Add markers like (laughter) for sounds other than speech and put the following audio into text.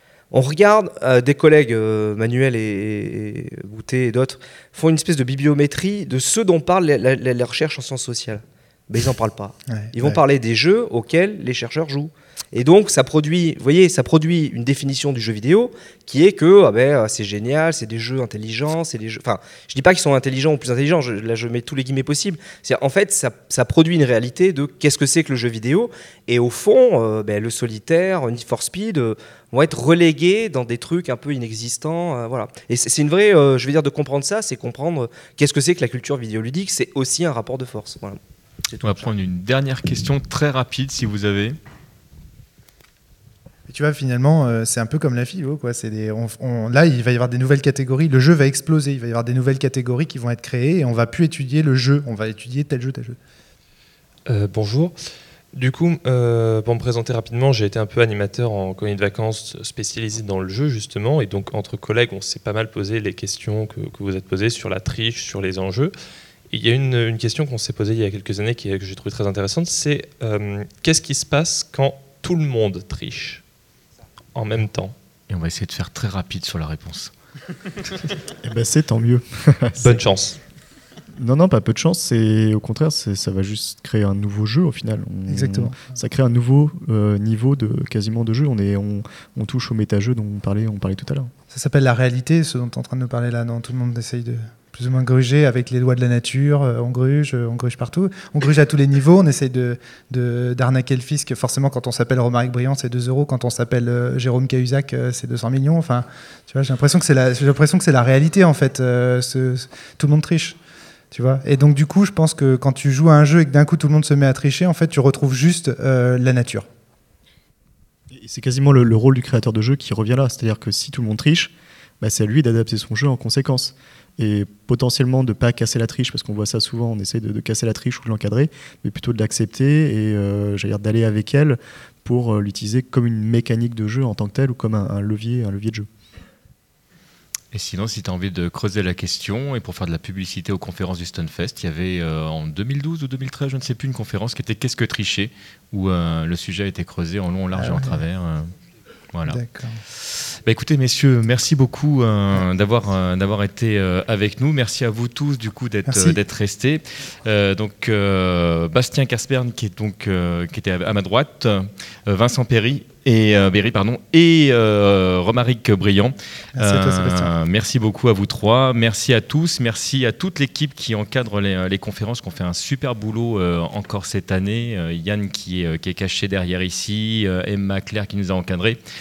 On regarde, euh, des collègues, euh, Manuel et, Boutet et d'autres, font une espèce de bibliométrie de ce dont parle la, recherche en sciences sociales. Mais ils n'en parlent pas. ils vont parler des jeux auxquels les chercheurs jouent. Et donc, ça produit, voyez, ça produit une définition du jeu vidéo qui est que ah ben, euh, c'est génial, c'est des jeux intelligents, c'est des jeux. Enfin, je dis pas qu'ils sont intelligents ou plus intelligents. là, je mets tous les guillemets possibles. En fait, ça, produit une réalité de qu'est-ce que c'est que le jeu vidéo. Et au fond, euh, ben, le solitaire, Need for Speed euh, vont être relégués dans des trucs un peu inexistants. voilà. Et c'est une vraie, je veux dire, de comprendre ça, c'est comprendre qu'est-ce que c'est que la culture vidéoludique. C'est aussi un rapport de force. On va prendre une dernière question très rapide, si vous avez tu vois, finalement, euh, c'est un peu comme la philo. Là, il va y avoir des nouvelles catégories. Le jeu va exploser. Il va y avoir des nouvelles catégories qui vont être créées et on va plus étudier le jeu. On va étudier tel jeu, tel jeu. Euh, bonjour. Du coup, euh, pour me présenter rapidement, j'ai été un peu animateur en colonie de vacances spécialisé dans le jeu, justement. Et donc, entre collègues, on s'est pas mal posé les questions que, vous êtes posées sur la triche, sur les enjeux. il y a une, question qu'on s'est posée il y a quelques années qui, que j'ai trouvé très intéressante c'est qu'est-ce qui se passe quand tout le monde triche? En même temps Et on va essayer de faire très rapide sur la réponse. (laughs) Eh ben c'est tant mieux. (laughs) Bonne chance. Non, non, pas peu de chance. C'est au contraire, ça va juste créer un nouveau jeu au final. Exactement. Ça crée un nouveau euh, niveau de quasiment de jeu. On est, on, touche au méta-jeu dont on parlait, on parlait tout à l'heure. Ça s'appelle la réalité, ce dont tu es en train de nous parler là. Non, tout le monde essaye de plus ou moins gruger avec les lois de la nature. Euh, on gruge, euh, on gruge partout. On gruge à tous les niveaux. On essaye de, d'arnaquer le fisc. Forcément, quand on s'appelle Romaric Briand, c'est 2 euros. Quand on s'appelle euh, Jérôme Cahuzac, c'est 200 millions. Enfin, tu vois, j'ai l'impression que c'est la, j'ai l'impression que c'est la réalité en fait. Tout le monde triche. Tu vois? Et donc du coup, je pense que quand tu joues à un jeu et que d'un coup tout le monde se met à tricher, en fait, tu retrouves juste la nature. c'est quasiment le, rôle du créateur de jeu qui revient là. C'est-à-dire que si tout le monde triche, bah, c'est à lui d'adapter son jeu en conséquence et potentiellement de ne pas casser la triche, parce qu'on voit ça souvent, on essaie de, casser la triche ou de l'encadrer, mais plutôt de l'accepter et euh, d'aller avec elle pour euh, l'utiliser comme une mécanique de jeu en tant que telle ou comme un, levier, un levier de jeu. Et sinon, si tu as envie de creuser la question et pour faire de la publicité aux conférences du Stonefest, il y avait euh, en 2012 ou 2013, je ne sais plus, une conférence qui était Qu'est-ce que tricher où le sujet a été creusé en long, en large et en ah travers. voilà. D'accord. Bah, écoutez, messieurs, merci beaucoup euh, d'avoir euh, d'avoir été euh, avec nous. Merci à vous tous du coup d'être d'être restés. donc Bastien Casperne qui est donc qui était à ma droite, Vincent Perry et euh, Berry, pardon, et euh, Romaric Briand. Euh, merci, beaucoup à vous trois. Merci à tous. Merci à toute l'équipe qui encadre les, conférences, qui ont fait un super boulot encore cette année. Yann qui est, qui est, caché derrière ici, Emma Claire qui nous a encadrés.